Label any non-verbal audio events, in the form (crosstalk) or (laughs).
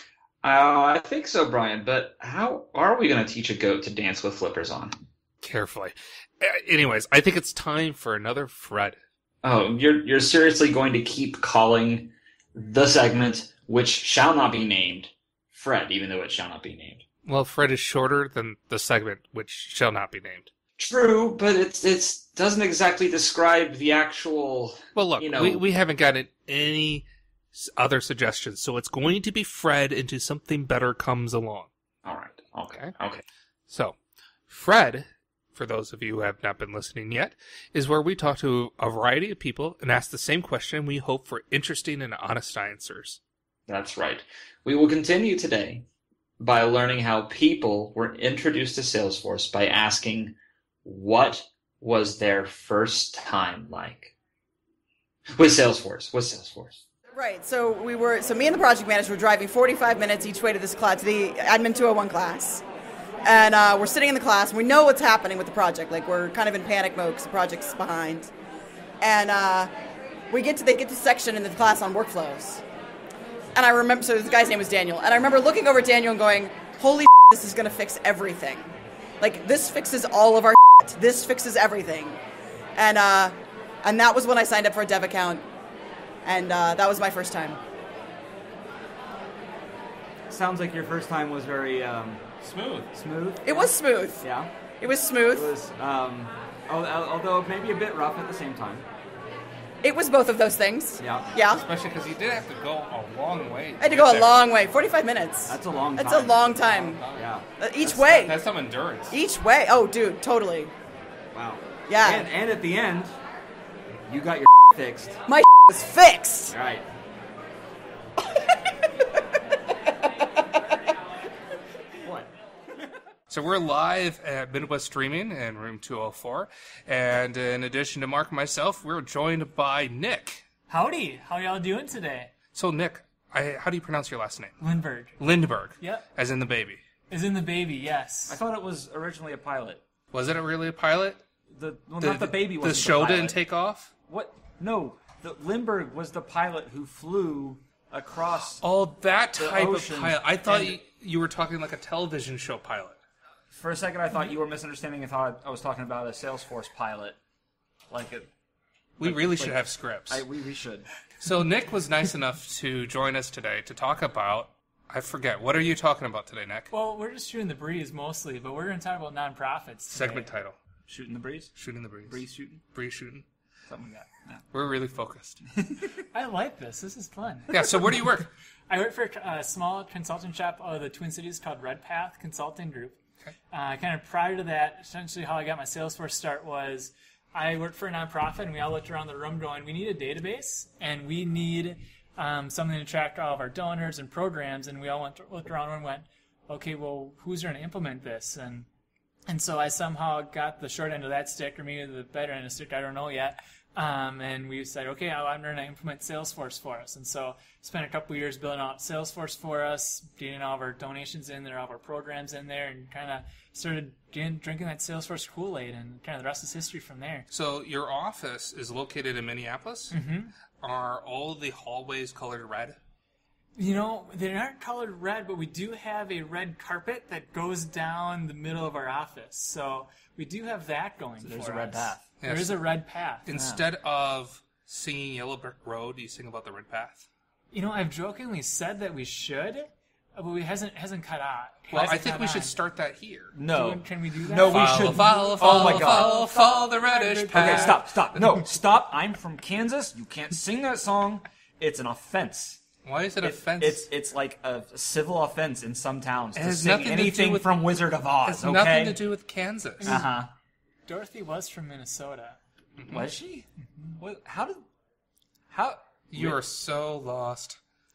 Uh, I think so, Brian. But how are we going to teach a goat to dance with flippers on? Carefully. Anyways, I think it's time for another Fred. Oh, you're you're seriously going to keep calling the segment, which shall not be named, Fred, even though it shall not be named. Well, Fred is shorter than the segment, which shall not be named. True, but it's it's doesn't exactly describe the actual. Well, look, You know- we, we haven't gotten any other suggestions, so it's going to be Fred until something better comes along. All right. Okay. Okay. So, Fred, for those of you who have not been listening yet, is where we talk to a variety of people and ask the same question. We hope for interesting and honest answers. That's right. We will continue today by learning how people were introduced to Salesforce by asking what was their first time like with Salesforce. With Salesforce. Right. So we were. So me and the project manager were driving 45 minutes each way to this class, to the admin 201 class, and uh, we're sitting in the class. and We know what's happening with the project. Like we're kind of in panic mode because the project's behind, and uh, we get to they get to section in the class on workflows, and I remember. So the guy's name was Daniel, and I remember looking over at Daniel and going, "Holy, (laughs) this is gonna fix everything. Like this fixes all of our. (laughs) This fixes everything." And uh, and that was when I signed up for a dev account and uh, that was my first time. Sounds like your first time was very um, Smooth. smooth. It was smooth. Yeah. It was smooth. It smooth. was, um, al- al- although maybe a bit rough at the same time. It was both of those things. Yeah. Yeah. Especially because you did have to go a long way. I had to go a long way, 45 minutes. That's a long That's time. a long time. Yeah. Uh, each way. That's some endurance. Each way. Oh, dude, totally. Wow. Yeah. And, and at the end, you got your (laughs) fixed. My (laughs) was fixed. All right. So we're live at Midwest Dreamin' in room 204. And in addition to Mark and myself, we're joined by Nick. Howdy, how y'all doing today? So, Nick, I, how do you pronounce your last name? Lindbergh. Lindberg. Yep. As in the baby. As in the baby, yes. I thought it was originally a pilot. Was it really a pilot? The well, not the baby The was show pilot. didn't take off? What? No. The Lindbergh was the pilot who flew across. Oh, that The type of ocean. pilot. I thought And- you, you were talking like a television show pilot. For a second, I thought you were misunderstanding. I thought I was talking about a Salesforce pilot. Like it. We Like- really should like- have scripts. I, we, we should. So Nick was nice enough to join us today to talk about I forget. What are you talking about today, Nick? Well, we're just shooting the breeze mostly, but we're going to talk about nonprofits. Today. Segment title: Shooting the breeze. Shooting the breeze. Breeze shooting. Breeze shooting. Something like that. Yeah. We're really focused. (laughs) I like this. This is fun. yeah. So where do you work? (laughs) I work for a small consulting shop out of the Twin Cities called Redpath Consulting Group. Okay. Uh, kind of prior to that, essentially how I got my Salesforce start was I worked for a nonprofit, and we all looked around the room going, "We need a database, and we need um, something to track all of our donors and programs." And we all went looked around and went, "Okay, well, who's going to implement this?" And and so I somehow got the short end of that stick, or maybe the better end of the stick. I don't know yet. Um, and we said, okay, I'm going to implement Salesforce for us. And so spent a couple years building out Salesforce for us, getting all of our donations in there, all of our programs in there, and kind of started getting, drinking that Salesforce Kool-Aid, and kind of the rest is history from there. So your office is located in Minneapolis. Mm-hmm. Are all the hallways colored red? You know, they aren't colored red, but we do have a red carpet that goes down the middle of our office. So we do have that going there's for a red path. There Yes. is a red path. Instead of singing Yellow Brick Road, you sing about the red path. You know, I've jokingly said that we should, uh, but we hasn't hasn't cut out. Well, I think cut we should start that here. No. Do- Can we do that? No, we Follow, should. follow, oh follow, my god. follow, follow the reddish path. Okay, stop, stop. No, stop. I'm from Kansas. You can't sing that song. It's an offense. Why is it It- offense? It's it's like a civil offense in some towns to has sing nothing to do anything with- from Wizard of Oz. It's okay. nothing to do with Kansas. Uh huh. Dorothy was from Minnesota. Was she? What? How did? How? You are so lost.